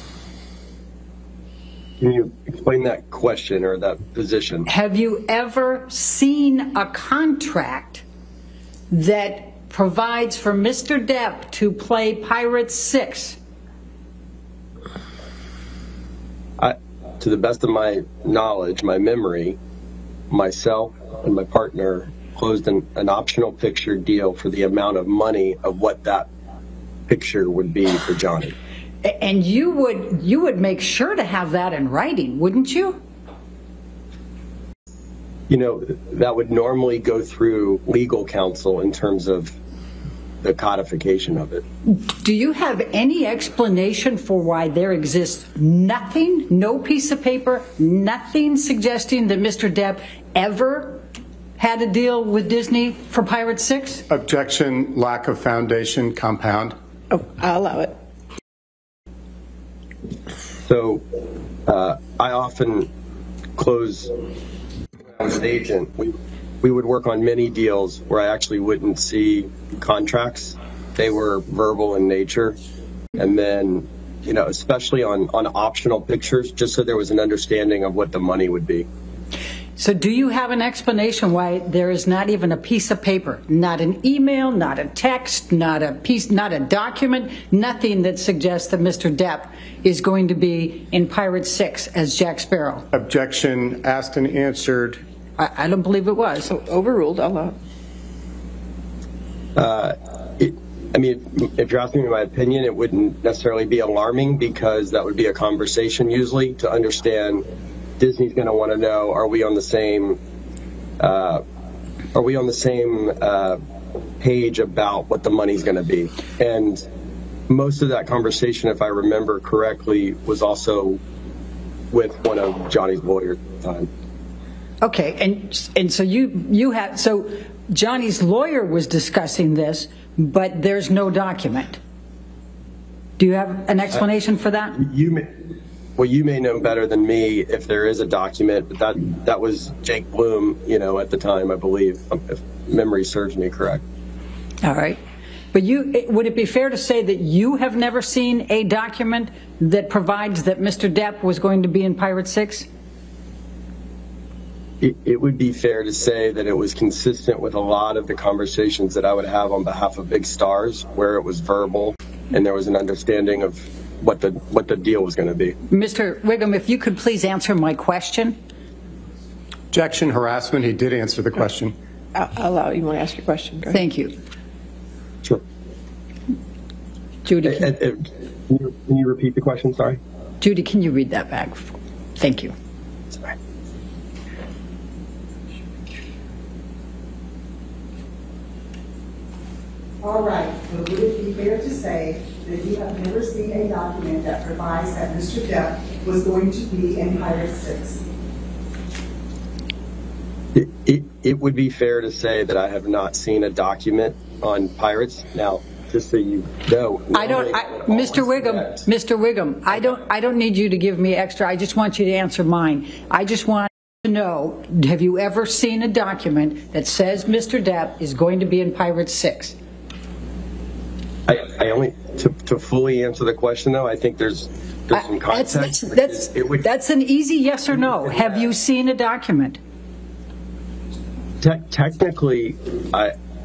Can you explain that question or that position? Have you ever seen a contract that provides for Mr. Depp to play Pirates 6? I, to the best of my knowledge, my memory, myself and my partner closed an, an optional picture deal for the amount of money of what that picture would be for Johnny. And you would you would make sure to have that in writing, wouldn't you? You know, that would normally go through legal counsel in terms of the codification of it. Do you have any explanation for why there exists nothing, no piece of paper, nothing suggesting that Mr. Depp ever had a deal with Disney for Pirate 6? Objection, lack of foundation, compound. Oh, I'll allow it. So uh, I often close as an agent. We, we would work on many deals where I actually wouldn't see contracts. They were verbal in nature. And then, you know, especially on, on optional pictures, just so there was an understanding of what the money would be. So, do you have an explanation why there is not even a piece of paper, not an email, not a text, not a piece, not a document, nothing that suggests that Mr. Depp is going to be in Pirate Six as Jack Sparrow? Objection, asked and answered. I, I don't believe it was. Oh, overruled. I'll. Uh, it, I mean, if you're asking me my opinion, it wouldn't necessarily be alarming because that would be a conversation usually to understand Disney's going to want to know: Are we on the same? Uh, are we on the same uh, page about what the money's going to be? And most of that conversation, if I remember correctly, was also with one of Johnny's lawyers at the time. Okay, and and so you you had so Johnny's lawyer was discussing this, but there's no document. Do you have an explanation for that? You may, well, you may know better than me if there is a document, but that that was Jake Bloom, you know, at the time, I believe, if memory serves me correct. All right. But you would it be fair to say that you have never seen a document that provides that Mr. Depp was going to be in Pirate 6? It, it would be fair to say that it was consistent with a lot of the conversations that I would have on behalf of Big Stars, where it was verbal and there was an understanding of what the what the deal was going to be. Mr. Whigham, if you could please answer my question. Objection, harassment. He did answer the question. I'll, I'll allow it. You want to ask your question? Go ahead. Thank you. Sure. Judy, Uh, uh, can, Can you, can you repeat the question? Sorry. Judy, can you read that back? Thank you. Sorry. All right, but would it be fair to say that you have never seen a document that provides that Mr. Depp was going to be in Pirate Six? It, it, it would be fair to say that I have not seen a document on pirates. Now, just so you know, I don't, I, Mr. Whigham, Mr. Whigham, I don't, I don't need you to give me extra. I just want you to answer mine. I just want to know, have you ever seen a document that says Mr. Depp is going to be in Pirates Six? I, I only to, to fully answer the question though. I think there's there's some That's, context. that's, which that's, is- it would that's an easy yes or no. Have you seen a document? te- technically, I